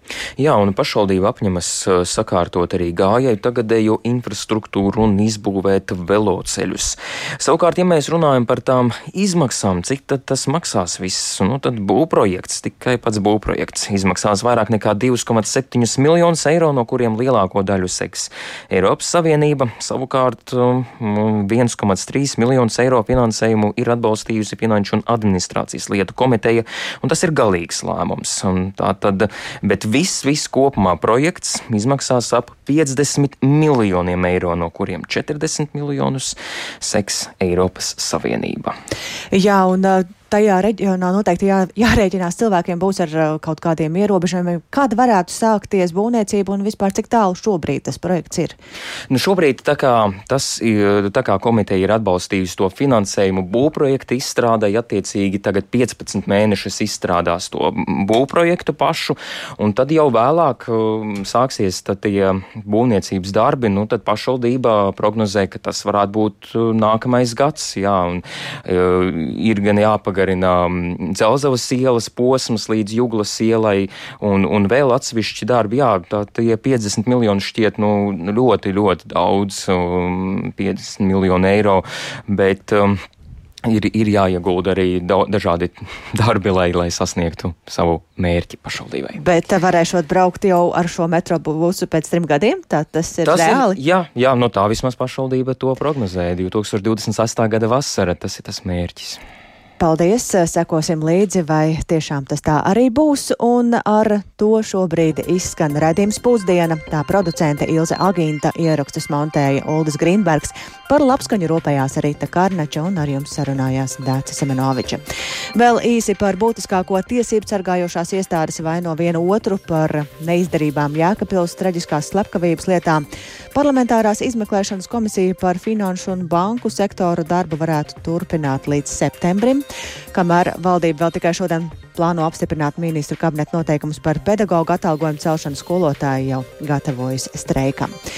Jā, un pašvaldība apņemas uh, sakārtot arī gājēju tagadējo infrastruktūru un izbūvēt veloceļus. Savukārt, ja mēs runājam par tām izmaksām, cik tad tas maksās viss, nu tad būvprojekts, tikai pats būvprojekts, izmaksās vairāk nekā 2,7 miljonus eiro, no kuriem lielāko daļu seks Eiropas Savienība. Savukārt 1,3 um, miljonus eiro finansējumu ir atbalstījusi Finanšu un administrācijas lietu komiteja, un tas ir galīgs lēmums. Un tā tad, bet viss, viss kopumā projekts izmaksās ap 50 miljoniem eiro, no kuriem 40 miljonus seks Eiropas Savienība. Jā, un tajā reģionā noteikti jā, jārēķinās cilvēkiem būs ar uh, kaut kādiem ierobežojumiem. Kāda varētu sākties būvniecība un vispār cik tālu šobrīd tas projekts ir? Nu šobrīd tā kā, tas, tā kā komiteja ir atbalstījusi to finansējumu būvprojektu izstrādai, attiecīgi tagad 15 mēnešus izstrādās to būvprojektu pašu, un tad jau vēlāk um, sāksies tie būvniecības darbi, nu tad pašvaldība prognozē, ka tas varētu būt uh, nākamais gads, jā, un uh, ir gan jāpagar jāpagarina mm, Dzelzavas ielas posms līdz Juglas ielai un, un vēl atsevišķi darbi. Jā, tā tie 50 miljoni šķiet nu, ļoti, ļoti daudz, 50 um, miljonu eiro, bet um, ir, ir jāiegulda arī dažādi darbi, lai, lai sasniegtu savu mērķi pašvaldībai. Bet varēšot braukt jau ar šo metrobusu pēc trim gadiem? Tā tas ir tas reāli? Ir, jā, jā, no tā vismaz pašvaldība to prognozēja. 2028. gada vasara tas ir tas mērķis. Paldies! Sekosim līdzi, vai tiešām tas tā arī būs. Un ar to šobrīd izskan redzījums pusdiena. Tā producente Ilze Agīnta ierakstus montēja Uldis Grīnbergs. Par labskaņu rūpējās Rīta Karnača un ar jums sarunājās Dācis Semenoviča. Vēl īsi par būtiskāko tiesību sargājošās iestādes vaino vienu otru par neizdarībām Jēkabils traģiskās slepkavības lietām. Parlamentārās izmeklēšanas komisija par finanšu un banku sektoru darbu varētu turpināt līdz septembrim, kamēr valdība vēl tikai šodien plāno apstiprināt ministru kabineta noteikumus par pedagoģu atalgojumu celšanu skolotāju jau gatavojas streikam.